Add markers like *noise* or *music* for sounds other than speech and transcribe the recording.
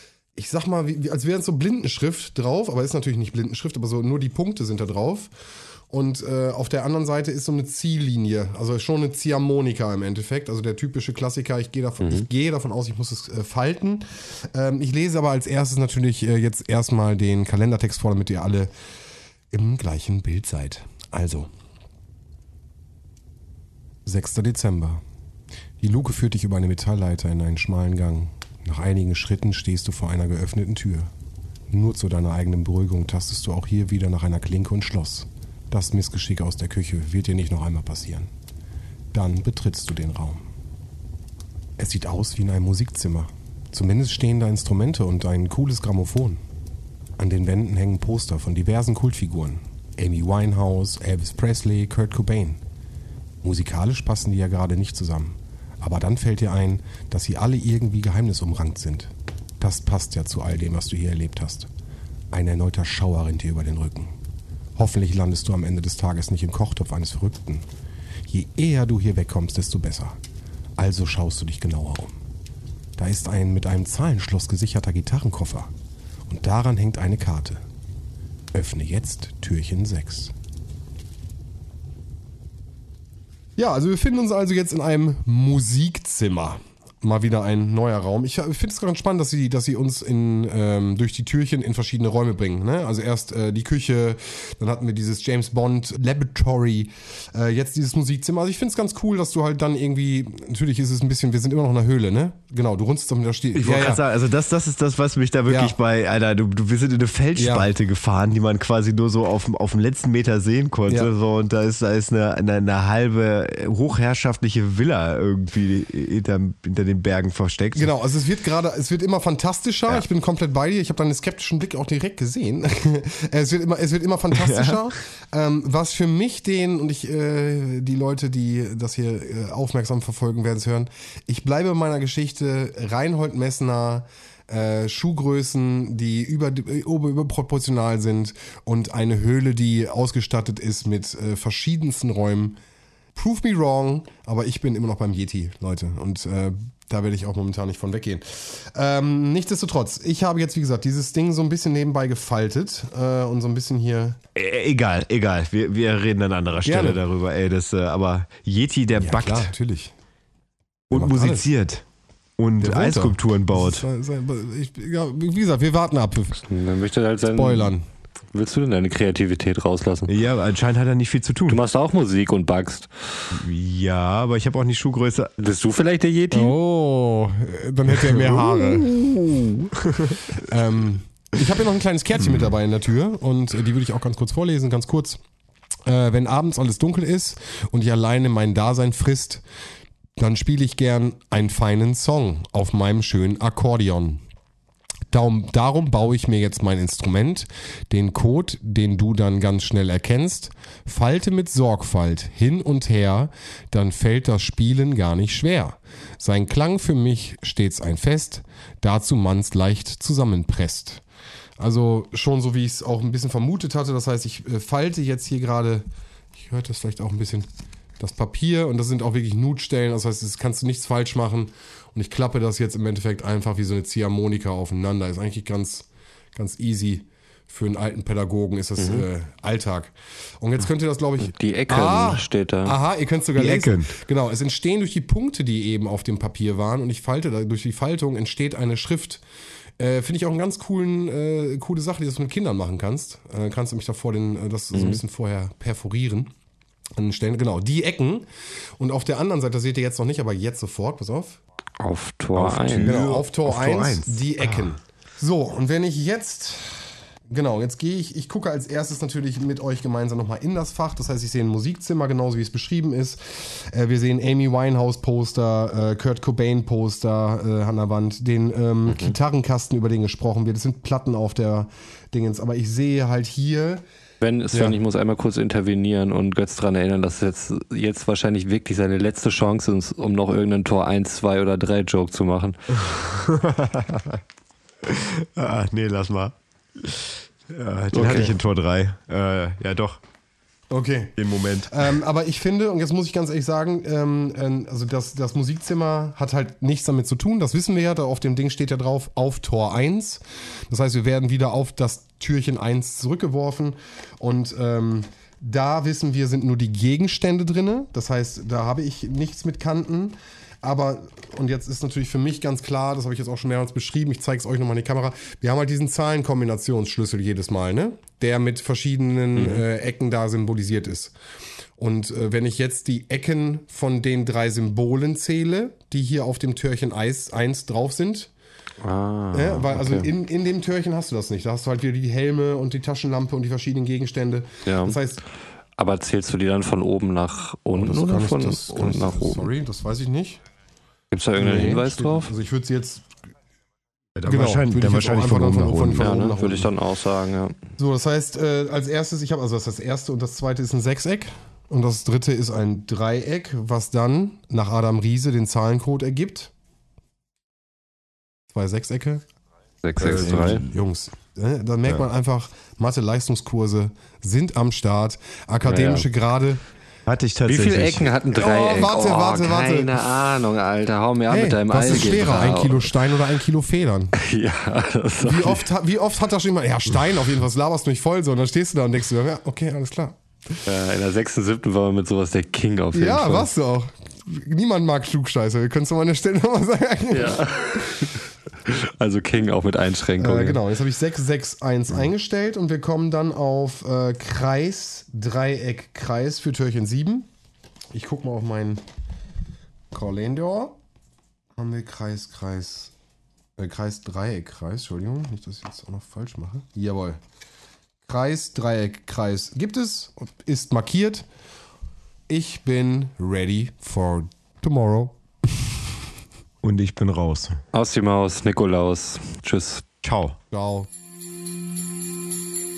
ich sag mal, wie, als wäre es so Blindenschrift drauf, aber ist natürlich nicht Blindenschrift, aber so nur die Punkte sind da drauf. Und äh, auf der anderen Seite ist so eine Ziellinie, also schon eine Ziehharmonika im Endeffekt, also der typische Klassiker. Ich gehe davon, ich gehe davon aus, ich muss es äh, falten. Ähm, ich lese aber als erstes natürlich äh, jetzt erstmal den Kalendertext vor, damit ihr alle im gleichen Bild seid. Also, 6. Dezember. Die Luke führt dich über eine Metallleiter in einen schmalen Gang. Nach einigen Schritten stehst du vor einer geöffneten Tür. Nur zu deiner eigenen Beruhigung tastest du auch hier wieder nach einer Klinke und Schloss. Das Missgeschick aus der Küche wird dir nicht noch einmal passieren. Dann betrittst du den Raum. Es sieht aus wie in einem Musikzimmer. Zumindest stehen da Instrumente und ein cooles Grammophon. An den Wänden hängen Poster von diversen Kultfiguren. Amy Winehouse, Elvis Presley, Kurt Cobain. Musikalisch passen die ja gerade nicht zusammen. Aber dann fällt dir ein, dass sie alle irgendwie geheimnisumrankt sind. Das passt ja zu all dem, was du hier erlebt hast. Ein erneuter Schauer rinnt dir über den Rücken. Hoffentlich landest du am Ende des Tages nicht im Kochtopf eines Verrückten. Je eher du hier wegkommst, desto besser. Also schaust du dich genauer um. Da ist ein mit einem Zahlenschloss gesicherter Gitarrenkoffer. Und daran hängt eine Karte. Öffne jetzt Türchen 6. Ja, also wir befinden uns also jetzt in einem Musikzimmer. Mal wieder ein neuer Raum. Ich finde es ganz spannend, dass sie, dass sie uns in, ähm, durch die Türchen in verschiedene Räume bringen. Ne? Also erst äh, die Küche, dann hatten wir dieses James Bond Laboratory, äh, jetzt dieses Musikzimmer. Also ich finde es ganz cool, dass du halt dann irgendwie, natürlich ist es ein bisschen, wir sind immer noch in der Höhle, ne? Genau, du runzelst doch mit der Stil. Ich wollte gerade sagen, also das, das ist das, was mich da wirklich Ja. bei, Alter, du, du, wir sind in eine Felsspalte gefahren, die man quasi nur so auf, dem- auf dem letzten Meter sehen konnte. Ja. So, und da ist, da ist eine, eine, eine halbe hochherrschaftliche Villa irgendwie hinter, hinter den Bergen versteckt. Genau, also es wird gerade, es wird immer fantastischer. Ich bin komplett bei dir. Ich habe deinen skeptischen Blick auch direkt gesehen. *laughs* es wird immer, es wird immer fantastischer. Ähm, was für mich den und ich, äh, die Leute, die das hier äh, aufmerksam verfolgen, werden es hören. Ich bleibe meiner Geschichte. Reinhold Messner. Äh, Schuhgrößen, die über, äh, ober- überproportional sind und eine Höhle, die ausgestattet ist mit äh, verschiedensten Räumen. Prove me wrong, aber ich bin immer noch beim Yeti, Leute. Und äh, da werde ich auch momentan nicht von weggehen. Ähm, nichtsdestotrotz, ich habe jetzt, wie gesagt, dieses Ding so ein bisschen nebenbei gefaltet äh, und so ein bisschen hier. Äh, egal, egal. Wir, wir reden an anderer Stelle Gerne. darüber. Ey, das, äh, aber Yeti, der backt klar, natürlich. und musiziert und Der wohnt da. Eisskulpturen baut. Das ist, äh, ich, ja, wie gesagt, wir warten ab. Dann möchte er halt sein. Spoilern. Willst du denn deine Kreativität rauslassen? Ja, aber anscheinend hat er nicht viel zu Du tun. machst auch Musik und backst. Ja, aber ich habe auch nicht Schuhgröße. Bist du vielleicht der Yeti? Oh, äh, dann hätte er mehr Haare. *laughs* ähm, ich habe hier noch ein kleines Kärtchen mit dabei in der Tür und äh, die würde ich auch ganz kurz vorlesen, ganz kurz. Äh, wenn abends alles dunkel ist und ich alleine mein Dasein frisst, dann spiele ich gern einen feinen Song auf meinem schönen Akkordeon. Darum, darum baue ich mir jetzt mein Instrument, den Code, den du dann ganz schnell erkennst, falte mit Sorgfalt hin und her, dann fällt das Spielen gar nicht schwer. Sein Klang für mich stets ein Fest, dazu man's leicht zusammenpresst. Also schon so, wie ich es auch ein bisschen vermutet hatte. Das heißt, ich äh, falte jetzt hier gerade, ich hörte das vielleicht auch ein bisschen, das Papier und das sind auch wirklich Nutstellen. Das heißt, das kannst du nichts falsch machen. Und ich klappe das jetzt im Endeffekt einfach wie so eine Ziehharmonika aufeinander. Ist eigentlich ganz, ganz easy. Für einen alten Pädagogen ist das äh, Alltag. Und jetzt könnt ihr das, glaube ich. Die Ecken Ah, steht da. Aha, ihr könnt sogar Die lesen. Ecken. Genau, es entstehen durch die Punkte, die eben auf dem Papier waren und ich falte da, durch die Faltung entsteht eine Schrift. Äh, Finde ich auch eine ganz coolen, äh, coole Sache, die du mit Kindern machen kannst. Äh, kannst du mich davor den, äh, das so ein bisschen vorher perforieren. An den Stellen, genau, die Ecken. Und auf der anderen Seite, das seht ihr jetzt noch nicht, aber jetzt sofort, pass auf. Auf Tor Auf 1. Tür. Genau, auf Tor, auf 1, Tor eins. die Ecken. So, und wenn ich jetzt, genau, jetzt gehe ich, ich gucke als erstes natürlich mit euch gemeinsam nochmal in das Fach. Das heißt, ich sehe ein Musikzimmer, genauso wie es beschrieben ist. Äh, wir sehen Amy Winehouse Poster, äh, Kurt Cobain Poster äh, an der Wand, den ähm, Gitarrenkasten, über den gesprochen wird. Das sind Platten auf der Dingens. Aber ich sehe halt hier, Wenn, Sven, ich muss einmal kurz intervenieren und Götz daran erinnern, dass jetzt, jetzt wahrscheinlich wirklich seine letzte Chance ist, um noch irgendeinen Tor 1, 2 oder 3 Joke zu machen. *laughs* Ah, nee, lass mal. Ja, den Okay. hatte ich in Tor 3. Äh, ja, doch, okay, im Moment. Ähm, aber ich finde, und jetzt muss ich ganz ehrlich sagen, ähm, ähm, also das, das Musikzimmer hat halt nichts damit zu tun, das wissen wir ja, da auf dem Ding steht ja drauf, auf Tor 1. Das heißt, wir werden wieder auf das Türchen 1 zurückgeworfen und ähm, da wissen wir, sind nur die Gegenstände drinne. Das heißt, da habe ich nichts mit Kanten. Aber, und jetzt ist natürlich für mich ganz klar, das habe ich jetzt auch schon mehrmals beschrieben, ich zeige es euch nochmal in die Kamera, wir haben halt diesen Zahlenkombinationsschlüssel jedes Mal, ne? Der mit verschiedenen äh, Ecken da symbolisiert ist. Und äh, wenn ich jetzt die Ecken von den drei Symbolen zähle, die hier auf dem Türchen 1, 1 drauf sind, Ah, ja, weil also okay. in, in dem Türchen hast du das nicht. Da hast du halt wieder die Helme und die Taschenlampe und die verschiedenen Gegenstände. Ja. Das heißt, Aber zählst du die dann von oben nach unten das oder ich, von das kann unten ich, nach oben? sorry, das weiß ich nicht. Gibt es da irgendeinen Nee, Hinweis steht- drauf? Also ich würde sie jetzt Ja, dann Genau, wahrscheinlich, würde dann ich wahrscheinlich von oben dann nach von- unten. von- Ja, ne? würde ich dann auch sagen, ja. So, das heißt, äh, als erstes, ich habe also das ist das erste und das zweite ist ein Sechseck und das dritte ist ein Dreieck, was dann nach Adam Riese den Zahlencode ergibt. Zwei Sechsecke. 663. Jungs, äh, da merkt man einfach, Mathe-Leistungskurse sind am Start, akademische Grade. Hatte ich Wie tatsächlich. viele Ecken hat ein Dreieck? Oh, warte, warte, warte. Keine Ahnung, Alter. Hau mir an Hey, mit deinem was ist schwerer, ein Kilo Stein oder ein Kilo Federn? *laughs* Ja, das Wie oft, wie oft hat da schon jemand, ja Stein auf jeden Fall, was laberst du mich voll so und dann stehst du da und denkst du, ja, okay, alles klar. Ja, in der sechsten, siebten war man mit sowas der King auf jeden Ja, Fall. warst du auch. Niemand mag Klugscheißer. Wir können es mal an der Stelle nochmal sagen. Ja. *laughs* Also King auch mit Einschränkungen. Äh, genau, jetzt habe ich 661 eingestellt und wir kommen dann auf äh, Kreis, Dreieck, Kreis für Türchen 7. Ich gucke mal auf meinen Kalender. Haben wir Kreis, Kreis, äh, Kreis, Dreieck, Kreis, Entschuldigung, nicht, dass ich jetzt auch noch falsch mache. Jawohl. Kreis, Dreieck, Kreis gibt es, ist markiert. Ich bin ready for tomorrow. Und ich bin raus. Aus die Maus, Nikolaus. Tschüss. Ciao. Ciao.